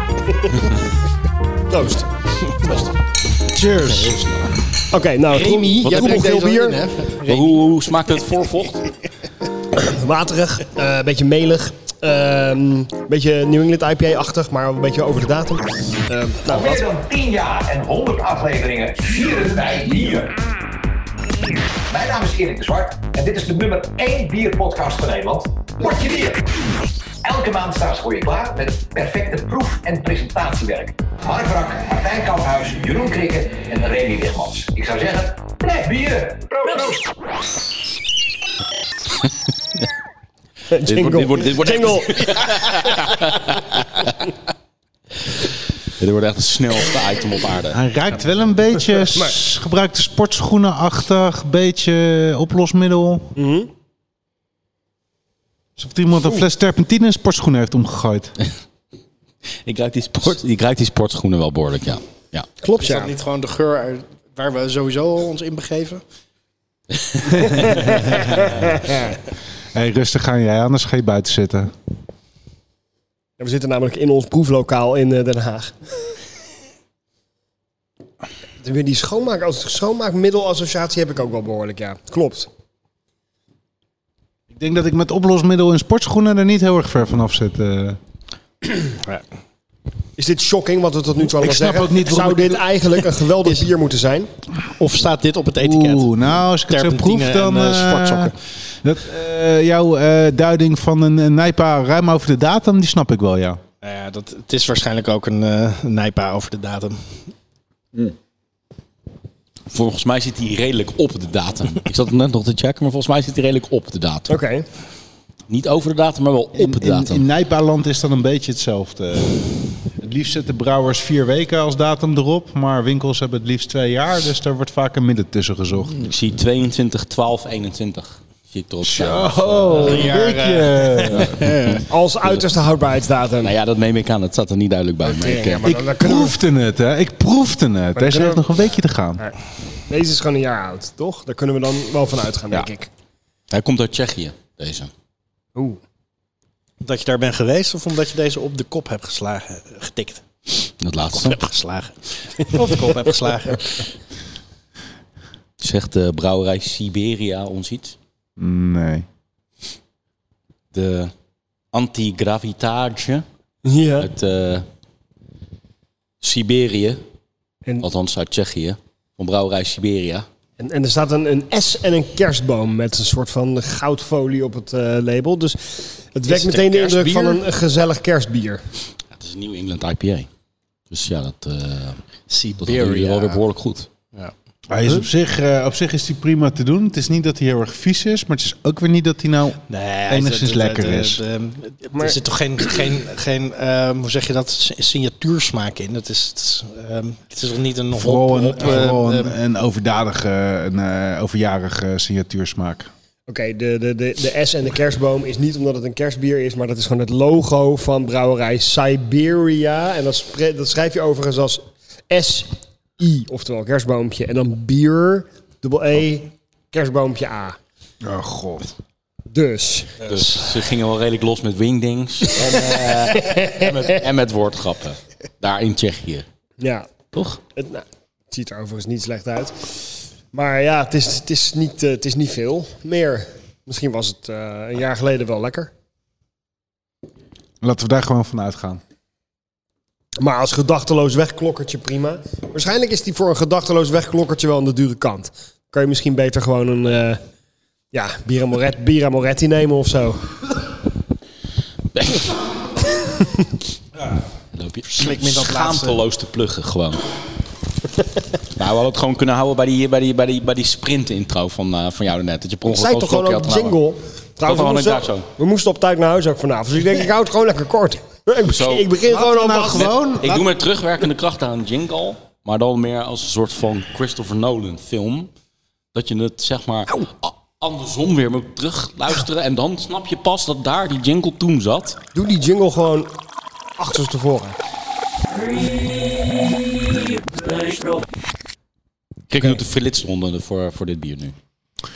Proost. Cheers. Oké, nou, Remy, troebel- jij troebel brengt veel deze wel bier. in, hè? Maar Hoe, hoe smaakt het voorvocht? Waterig, eh, een beetje melig. ehm, Een beetje New England IPA-achtig, maar een beetje over de datum. Ehm, nou, Meer wat? dan 10 jaar en 100 afleveringen vieren wij bier. Mijn naam is Erik de Zwart en dit is de nummer 1 bierpodcast van Nederland. Word je bier! Elke maand staan ze voor je klaar met perfecte proef- en presentatiewerk. Mark Brak, Martijn Kamphuis, Jeroen Krikke en Remy Wigmans. Ik zou zeggen, blijf bieren! Proost! Jingle. wordt- dit wordt- dit wordt echt- Jingle. Dit wordt echt het snelste item op aarde. Hij ruikt wel een beetje s- gebruikte sportschoenenachtig, beetje oplosmiddel. Alsof iemand een fles terpentine in sportschoenen heeft omgegooid. Ik ruik die, sport, ik ruik die sportschoenen wel behoorlijk, ja. ja. Klopt, Is dat ja. niet gewoon de geur uit- waar we sowieso al ons in begeven? hey, rustig aan jij, anders ga je buiten zitten. We zitten namelijk in ons proeflokaal in eh, Den Haag. Weer die schoonmaak, als schoonmaakmiddelassociatie heb ik ook wel behoorlijk, ja. Klopt. Ik denk dat ik met oplosmiddel in sportschoenen er niet heel erg ver vanaf zit. eh. Is dit shocking wat we tot nu toe allemaal snap zeggen? ook niet waarom Zou ik- dit eigenlijk een geweldig bier moeten zijn? Of staat dit op het etiket? Oeh, nou, als ik het zo Terpentine proef, en, dan... eh, eh, sportsokken. dat, eh, jouw eh, duiding van een, een Nijpa ruim over de datum, die snap ik wel, ja. Nou ja, dat, het is waarschijnlijk ook een eh, een nijpa over de datum. Volgens mij zit hij redelijk op de datum. Ik zat net nog te checken, maar volgens mij zit hij redelijk op de datum. Oké. Niet over de datum, maar wel op de In, in, datum. in Nijpaland is dat een beetje hetzelfde. Het liefst zetten brouwers vier weken als datum erop, maar winkels hebben het liefst twee jaar, dus daar wordt vaak een midden tussen gezocht. Ik zie 22, 12, 21. Zie ik erop staan. Oh, een eh, jaar, beetje. Als uiterste houdbaarheidsdatum. Nou ja, dat neem ik aan. Dat zat er niet duidelijk bij. Maar ik, eh, maar dan- dan Ik kunnen we- proefde het, hè. Ik proefde het. Deze kunnen we- heeft nog een weekje te gaan. Deze is gewoon een jaar oud, toch? Daar kunnen we dan wel van uitgaan, Ja. denk ik. Hij komt uit Tsjechië, deze. Oeh. Omdat je daar bent geweest of omdat je deze op de kop hebt geslagen, getikt? Dat Of laatste. hebt geslagen. Op de kop hebt geslagen. Zegt de brouwerij Siberia ons iets. Nee. De antigravitage Ja. uit eh, Siberië. En- Althans uit Tsjechië. Van brouwerij Siberia. En, en er staat een, een S en een kerstboom met een soort van goudfolie op het eh, label. Dus het wekt het meteen een de indruk van kerstbier? een gezellig kerstbier. Ja, het is een New England IPA. Dus ja, dat, eh dat doet jullie wel weer Siberia. behoorlijk goed. Hij is op zich, eh, op zich is die prima te doen. Het is niet dat hij heel erg vies is, maar het is ook weer niet dat hij nou... Nee, Enigszins lekker is. er zit toch geen, geen, geen ehm, hoe zeg je dat, si- signatuursmaak in. Het is, het is, ehm, het is toch niet een Vooral een, hop- hop, eh, vooral ehm, een, een overdadige, een eh, overjarige signatuursmaak. Oké, de, de, de, de S en de kerstboom is niet omdat het een kerstbier is, maar dat is gewoon het logo van brouwerij Siberia. En dat, spre- dat schrijf je overigens als S-I, oftewel kerstboompje. En dan bier, dubbel E, kerstboompje A. Oh god. Dus, Dus ze gingen wel redelijk los met wingdings. en, eh, en, met, en met woordgrappen. Daar in Tsjechië. ja. Toch? Het, nou, het ziet er overigens niet slecht uit. Maar ja, het is, het is, niet, eh, het is niet veel meer. Misschien was het eh, een jaar geleden wel lekker. Laten we daar gewoon van uitgaan. Maar als gedachteloos wegklokkertje prima. Waarschijnlijk is die voor een gedachteloos wegklokkertje wel aan de dure kant. Kan je misschien beter gewoon een eh ja, Bira, Moret, Bira Moretti nemen of zo. Loop je Slik me dat schaamteloos te pluggen gewoon. nou, we hadden het gewoon kunnen houden bij die, bij die, bij die, bij die sprint-intro van, eh, van jou net. Dat je per Ik ongeluk zei al toch een gewoon ook slokje had genomen. jingle. Trouwens, we gewoon moesten, inderdaad zo. we moesten op tijd naar huis ook vanavond. Dus ik denk, ik hou het gewoon lekker kort. Ik Zo. begin, ik begin gewoon al nou gewoon... Ik doe met terugwerkende kracht aan een jingle. Maar dan meer als een soort van Christopher Nolan film. Dat je het zeg maar a- andersom weer moet terugluisteren. En dan snap je pas dat daar die jingle toen zat. Doe die jingle gewoon achterstevoren. Kijk nu op de flitsronde voor, voor dit bier nu.